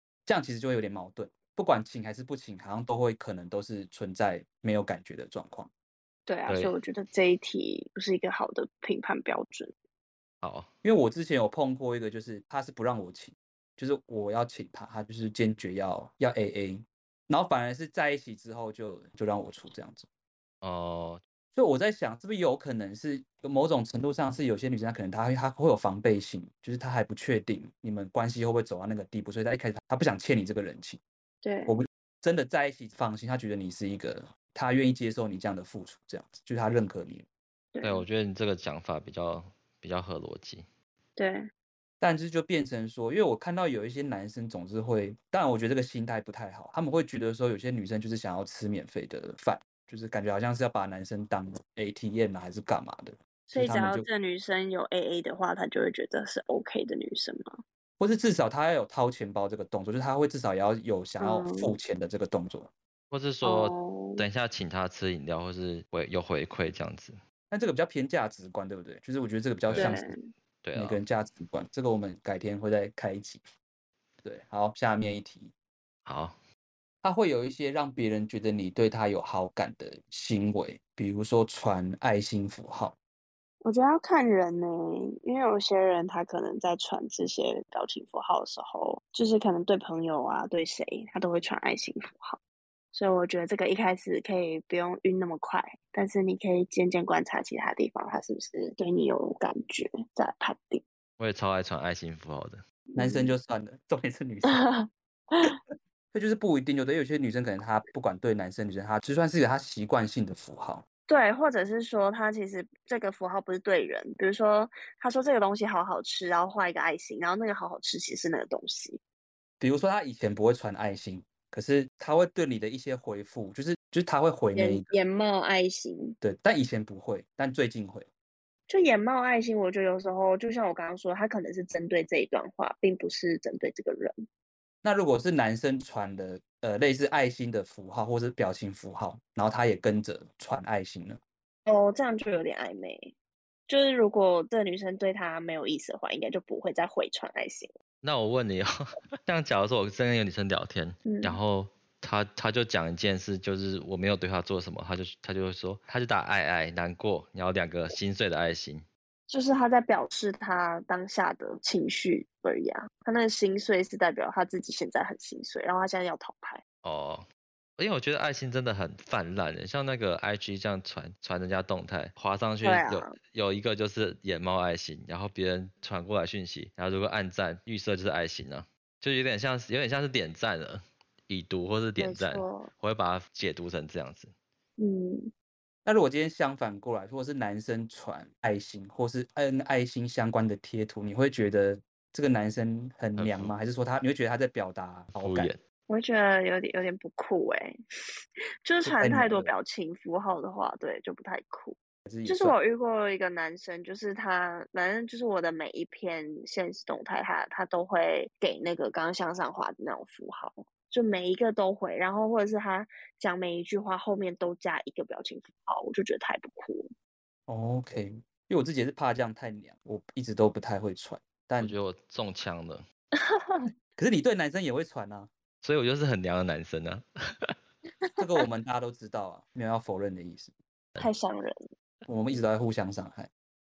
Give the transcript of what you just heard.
这样其实就会有点矛盾。不管请还是不请，好像都会可能都是存在没有感觉的状况。对啊，所以对我觉得这一题不是一个好的评判标准。好，因为我之前有碰过一个，就是他是不让我请，就是我要请他，他就是坚决要要 A A，然后反而是在一起之后就就让我出这样子。哦、所以我在想，是不是有可能是某种程度上是有些女生她可能她会她会有防备心，就是她还不确定你们关系会不会走到那个地步，所以她一开始她不想欠你这个人情。对，真的在一起放心，她觉得你是一个她愿意接受你这样的付出，这样子就是她认可你。对，我对，觉得你这个讲法比较比较合逻辑。对，但是就变成说，因为我看到有一些男生总是会，当然我觉得这个心态不太好，他们会觉得说有些女生就是想要吃免费的饭，就是感觉好像是要把男生当 ATM 啊还是干嘛的，所以他只们要就这女生有 AA 的话，她就会觉得是 OK 的女生嘛。或是至少他要有掏钱包这个动作，就是他会至少也要有想要付嗯钱的这个动作。或是说、哦，等一下请他吃饮料，或是回有回馈这样子。但这个比较偏价值观，对不对？就是我觉得这个比较对像对是对每啊个，人价值观，这个我们改天会再开一集。对，好，下面一题，好，他会有一些让别人觉得你对他有好感的行为，比如说传爱心符号。我觉得要看人呢、因为有些人他可能在传这些表情符号的时候，就是可能对朋友啊，对谁，他都会传爱心符号。所以我觉得这个一开始可以不用晕那么快，但是你可以渐渐观察其他地方，他是不是对你有感觉，再来判定。我也超爱传爱心符号的。男生 嗯就算了，重点是女生， 这就是不一定。有的有些女生可能她不管对男生女生，她就算是一个她习惯性的符号。对，或者是说他其实这个符号不是对人，比如说他说这个东西好好吃，然后画一个爱心，然后那个好好吃其实是那个东西。比如说他以前不会传爱心，可是他会对你的一些回复，就是就是他会回那一眼个，眼冒爱心，对，但以前不会，但最近会，就眼冒爱心，我觉得有时候就像我刚刚说，他可能是针对这一段话，并不是针对这个人。那如果是男生传的，呃，类似爱心的符号或是表情符号，然后他也跟着传爱心了，哦，这样就有点暧昧。就是如果这个女生对他没有意思的话，应该就不会再回传爱心。那我问你哦， 像假如说我真跟一个女生聊天，嗯，然后她她就讲一件事，就是我没有对她做什么，她就她就会说，她就打爱爱难过，然后两个心碎的爱心。就是他在表示他当下的情绪而已啊。他那个心碎是代表他自己现在很心碎，然后他现在要逃牌。哦，因为我觉得爱心真的很泛滥的，像那个 IG 这样传传人家动态，划上去有、对啊有一个就是眼猫爱心，然后别人传过来讯息，然后如果按赞，预设就是爱心啊，就有点像是有点像是点赞了，已读或是没点赞，错，我会把它解读成这样子。嗯，那如果今天相反过来，如果是男生传爱心或是跟爱心相关的贴图，你会觉得这个男生很很娘敷吗？还是说他你会觉得他在表达好敷感？衍，我会觉得有点有点不酷哎、就就是传太太娘多了表情符号的话，对，就不太酷。还是也就是算我遇过一个男生，就是他，反正就是我的每一篇现实动态他，他都会给那个刚刚向上画的那种符号，就每一个都会，然后或者是他讲每一句话后面都加一个表情符号，我就觉得太不酷了。 OK，因为我自己也是怕这样太娘，我一直都不太会传。但我觉得我中枪了，可是你对男生也会传啊，所以我就是很娘的男生啊。这个我们大家都知道啊，没有要否认的意思。太伤人了，我们一直都在互相伤害。